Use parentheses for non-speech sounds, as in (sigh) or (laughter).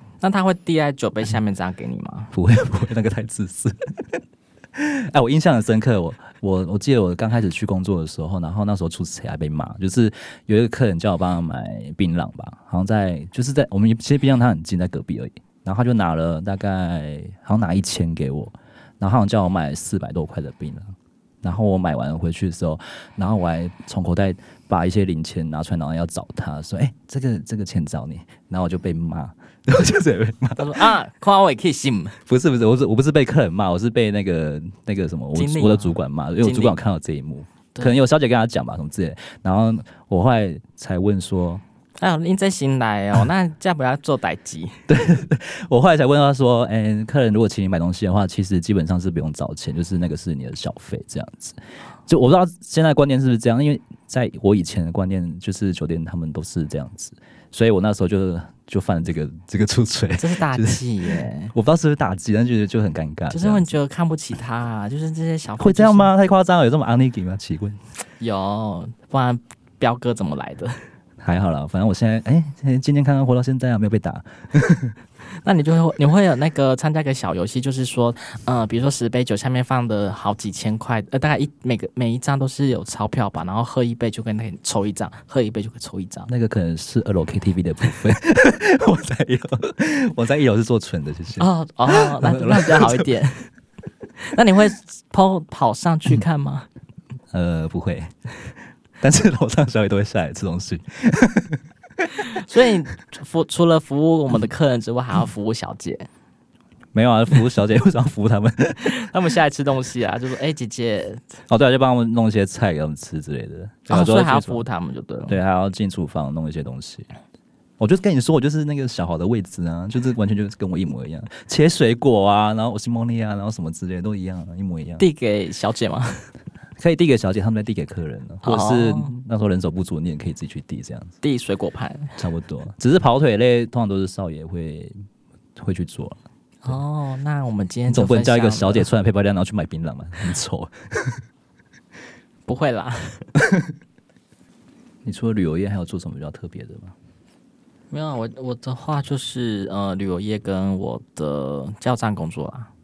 那他会递在酒杯下面这样给你吗？ (laughs) 不会不会，那个太自私。 (laughs) 哎，我印象很深刻，我我我记得我刚开始去工作的时候，然后那时候出差还被骂，就是有一个客人叫我帮他买槟榔吧，好像在就是在我们其实槟榔他很近，在隔壁而已，然后他就拿了大概好像拿一千给我，然后好像叫我买四百多块的槟榔，然后我买完回去的时候，然后我还从口袋把一些零钱拿出来，然后要找他说，哎、这个这个钱找你，然后我就被骂， (laughs) 然后就是被骂。他说啊，夸我也可以信。不是不是，我是我不是被客人骂，我是被那个那个什么，我经理我的吗主管骂，因为我经理主管有看到这一幕，对可能有小姐跟他讲吧，什么之类的。然后我后来才问说，哎呦，你真新来 (laughs) 哦，那这样不要做歹机。我后来才问他说，嗯、客人如果请你买东西的话，其实基本上是不用找钱，就是那个是你的小费这样子。就我不知道现在观念是不是这样，因为在我以前的观念，就是酒店他们都是这样子，所以我那时候就就犯了这个这个出锤。这是大忌耶，我不知道是不是打击，但就是就很尴啊尬这样。就是会觉得看不起他、啊就是这些小会这样？吗？太夸张了，有这么 u n i 吗？奇怪。有，不然彪哥怎么来的？ (laughs) 还好啦，反正我现在哎、健健康康活到现在啊，没有被打。那你就会你会有那个参加一个小游戏，就是说，呃，比如说十杯酒下面放的好几千块，呃，大概一每个每一张都是有钞票吧，然后喝一杯就跟那个抽一张，喝一杯就可以抽一张。那个可能是二楼 KTV 的部分， (laughs) 我在一楼，我在一楼是做蠢的，就是。哦哦，那那比较好一点。 (laughs) 那你会跑跑上去看吗？呃，不会。但是楼上小姐都会下来吃东西，所以服除了服务我们的客人之外，还要服务小姐，没有啊？服务小姐为什么要服务他 (laughs) 们？他们下来吃东西啊，就说：“哎、姐姐，哦，对啊，就帮他们弄一些菜给他们吃之类的。啊哦，所以还要进厨服务他们就对了。”对，还要进厨房弄一些东西。我就跟你说，我就是那个小豪的位置啊，就是完全就是跟我一模一样，切水果啊，然后我是茉莉啊，然后什么之类的都一样、啊，一模一样。递给小姐吗？可以递给小姐，他们再递给客人啊，或者是哦那时候人手不足，你也可以自己去递，这样子递水果盘。差不 (laughs) 多。只是跑腿类通常都是少爷会会去做啊，哦，那我们今天你总就不能叫一个分享小姐了穿着背包袋然后去买槟榔嘛， (laughs) 很丑。不会啦， (laughs) 你除了旅游业还有做什么比较特别的吗？没有啊我我的话就是呃旅游业跟我的加油站工作啊啦。